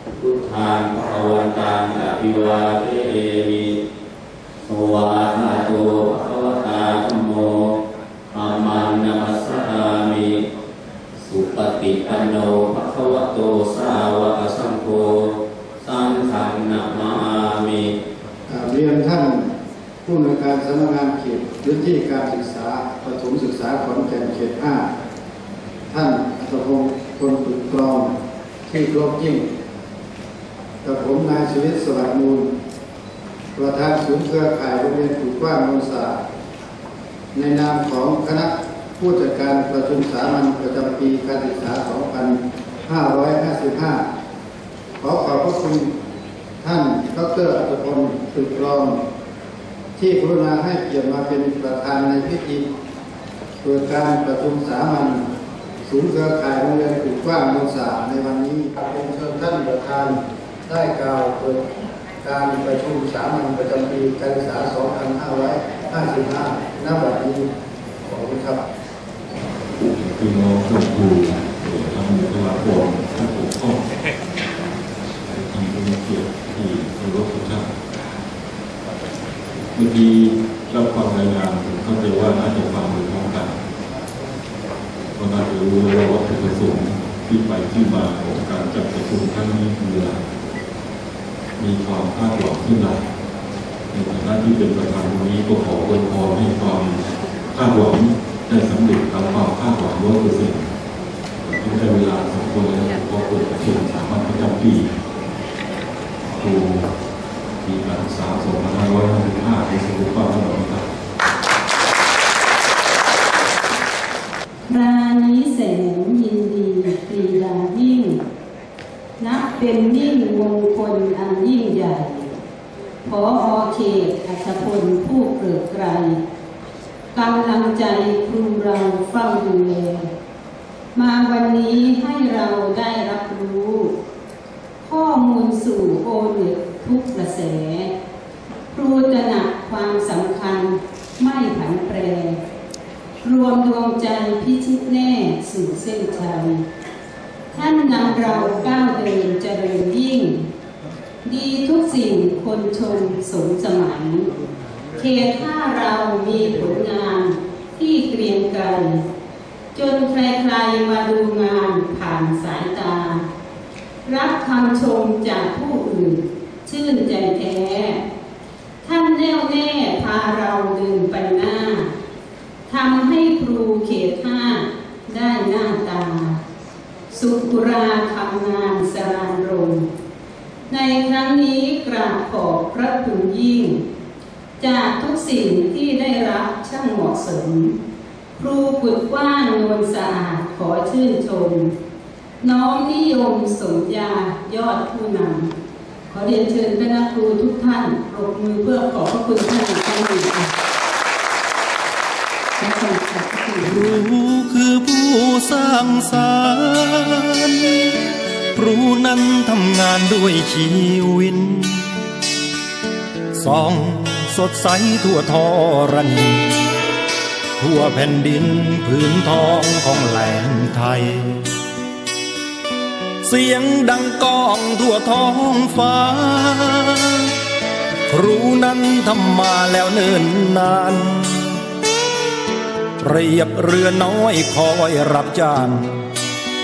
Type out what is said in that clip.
พุทธังภวันตังอภิวาเทมิสวาหาโตภควตาธัมโมอามันนัมสสามิสุปฏิปันโนภควโตสาวกสังโฆสังฆังนามามิเรียนท่านผู้อำนวยการสำนักงานเขตพื้นที่การศึกษาประถมศึกษาขอนแก่นเขต5 ท่านอัตพงศ์คนฝึกกรองที่ครบยิ่งกับผมนายชีวิตสวัสดิ์มูล ประธานศูนย์เครือข่ายโรงเรียนถูกกว้างนนทราในนามของคณะผู้จัดการประชุมสามัญประจำปีการศึกษา 2555 ขอขอบพระคุณท่านดรอัตพลฝึกรอง ที่กรุณาให้เกียรติมาเป็นประธานในพิธีเปิดการประชุมสามัญ ศูนย์เครือข่ายโรงเรียนถูกกว้างมูลสาในวันนี้เป็นเชิญท่านประธานได้กล่าวเปิดการประชุมสามัญประจำปีการศึกษา 2555ณบัดนี้ขอบคุณครับพี่น้องครอบครัวทางบุคลากรผู้ปกครองทางผู้มีเกียรติที่เคารพทุกท่านเมื่อกี้รับฟังรายงานผมเข้าใจว่าน่าจะฟังโดยพร้อมกัน ก็น่าจะรู้ว่าวัตถุประสงค์ที่ไปที่มาของการจัดประชุมครั้งนี้คืออะไรมีความคาดหวังที่ไหนในฐานะที่เป็นประธานวันนี้ก็ขออวยพรให้ความคาดหวังได้สำเร็จตามความคาดหวังร้อยเปอร์เซ็นต์ที่ได้เวลาสมควรแล้วก็เปิดประชุมสามัญประจำปีครูปีการศึกษา2555ในสุขภาพถนนครับ รานี้แสนยินดีปรีดายิ่ง นับเป็นยิ่งมงคลอันยิ่งใหญ่ขออเขตอัชพลผู้เกิดไกลกำลังใจครูเราเฝ้าดูแลมาวันนี้ให้เราได้รับรู้ ข้อมูลสู่โอเน็ตทุกกระแส ครูตระหนักความสำคัญไม่ผันแปร รวมดวงใจพิชิต แน่สู่เส้นชัยท่านนำเราก้าวเดินเจริญยิ่ง ดีทุกสิ่งคนชมสมสมัยเขตถ้าเรามีผลงานที่เกรียงไกรจนใครๆมาดูงานผ่านสายตา รับคำชมจากผู้อื่น ชื่นใจแท้ ท่านแน่วแน่พาเราเดินไปหน้า ทำให้ครูเขตห้า ได้หน้าตา สุขุราทำงานสรานรม ในครั้งนี้กราบขอบพระคุณยิ่ง จากทุกสิ่งที่ได้รับช่างเหมาะสม ครูกุดกว้างนวลสะอาดขอชื่นชม น้อมนิยมสมญายอดผู้นำขอเรียนเชิญคณะครูทุกท่านปรบมือเพื่อขอบพระคุณท่านอีกครั้งหนึ่ง สร้างสรรค์ครูนั้นทำงานด้วยชีวิตส่องสดใสทั่วทอรันทั่วแผ่นดินพื้นทองของแหลงไทย เสียงดังก้องทั่วท้องฟ้า ครูนั้นทำมาแล้วเนิ่นนาน เรียบเรือน้อยคอยรับจ้าง